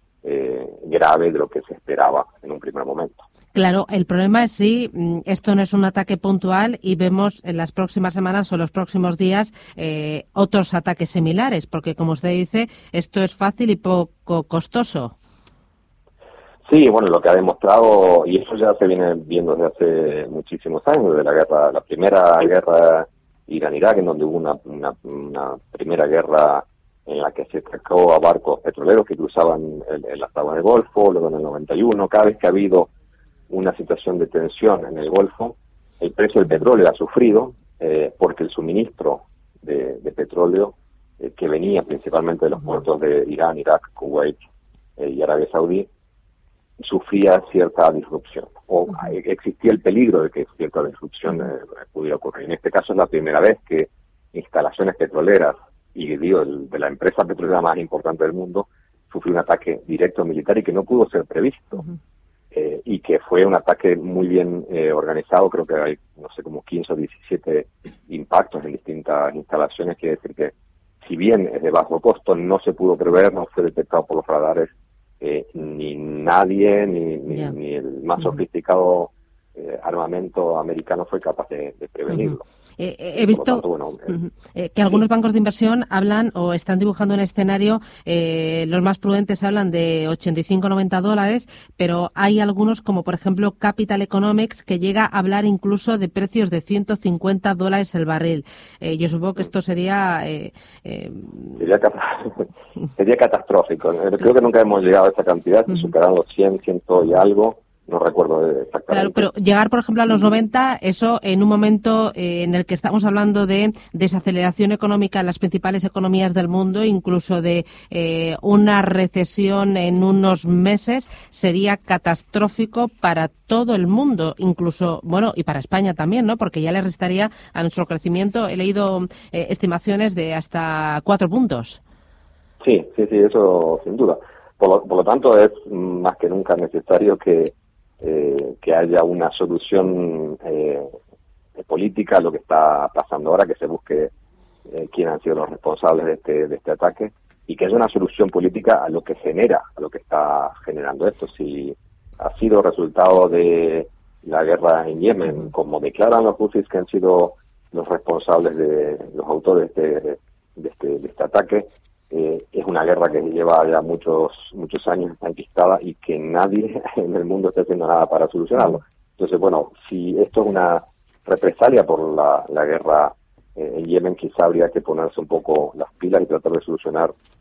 eh, grave de lo que se esperaba en un primer momento. Claro, el problema es si mm, esto no es un ataque puntual y vemos en las próximas semanas o los próximos días eh, otros ataques similares, porque como usted dice, esto es fácil y poco costoso. Sí, bueno, lo que ha demostrado, y eso ya se viene viendo desde hace muchísimos años, desde la guerra, la primera guerra Irán-Irak, en donde hubo una, una primera guerra en la que se atacó a barcos petroleros que cruzaban el, el del Golfo, luego en el 91, cada vez que ha habido una situación de tensión en el Golfo, el precio del petróleo ha sufrido eh, porque el suministro de, petróleo eh, que venía principalmente de los puertos de Irán, Irak, Kuwait eh, y Arabia Saudí sufría cierta disrupción o existía el peligro de que cierta disrupción pudiera ocurrir. En este caso es la primera vez que instalaciones petroleras y digo, de la empresa petrolera más importante del mundo, sufrió un ataque directo militar y que no pudo ser previsto. Eh, y que fue un ataque muy bien eh, organizado, creo que hay, no sé, como 15 o 17 impactos en distintas instalaciones, quiere decir que si bien es de bajo costo, no se pudo prever, no fue detectado por los radares, eh, ni nadie, ni, ni, el más sofisticado armamento americano fue capaz de, prevenirlo. He visto que algunos bancos de inversión hablan o están dibujando un escenario, los más prudentes hablan de 85-90 dólares, pero hay algunos como por ejemplo Capital Economics que llega a hablar incluso de precios de 150 dólares el barril. yo supongo que esto sería... sería, sería catastrófico. Creo que nunca hemos llegado a esta cantidad, superando 100, 100 y algo no recuerdo exactamente. Claro, pero llegar, por ejemplo, a los 90, eso en un momento eh, en el que estamos hablando de desaceleración económica en las principales economías del mundo, incluso de eh, una recesión en unos meses, sería catastrófico para todo el mundo, incluso, bueno, y para España también, ¿no? Porque ya le restaría a nuestro crecimiento, he leído eh, estimaciones de hasta cuatro puntos. Sí, sí, sí, eso sin duda. Por por lo tanto, es más que nunca necesario que eh, que haya una solución eh, política a lo que está pasando ahora, que se busque eh, quién han sido los responsables de este, de este ataque y que haya una solución política a lo que genera, a lo que está generando esto. Si ha sido resultado de la guerra en Yemen, como declaran los Houthis que han sido los responsables de los autores de, de, este, de este ataque, eh, es una guerra que lleva ya muchos muchos años enquistada y que nadie en el mundo está haciendo nada para solucionarlo. Entonces, bueno, si esto es una represalia por la, la guerra eh, en Yemen, quizá habría que ponerse un poco las pilas y tratar de solucionar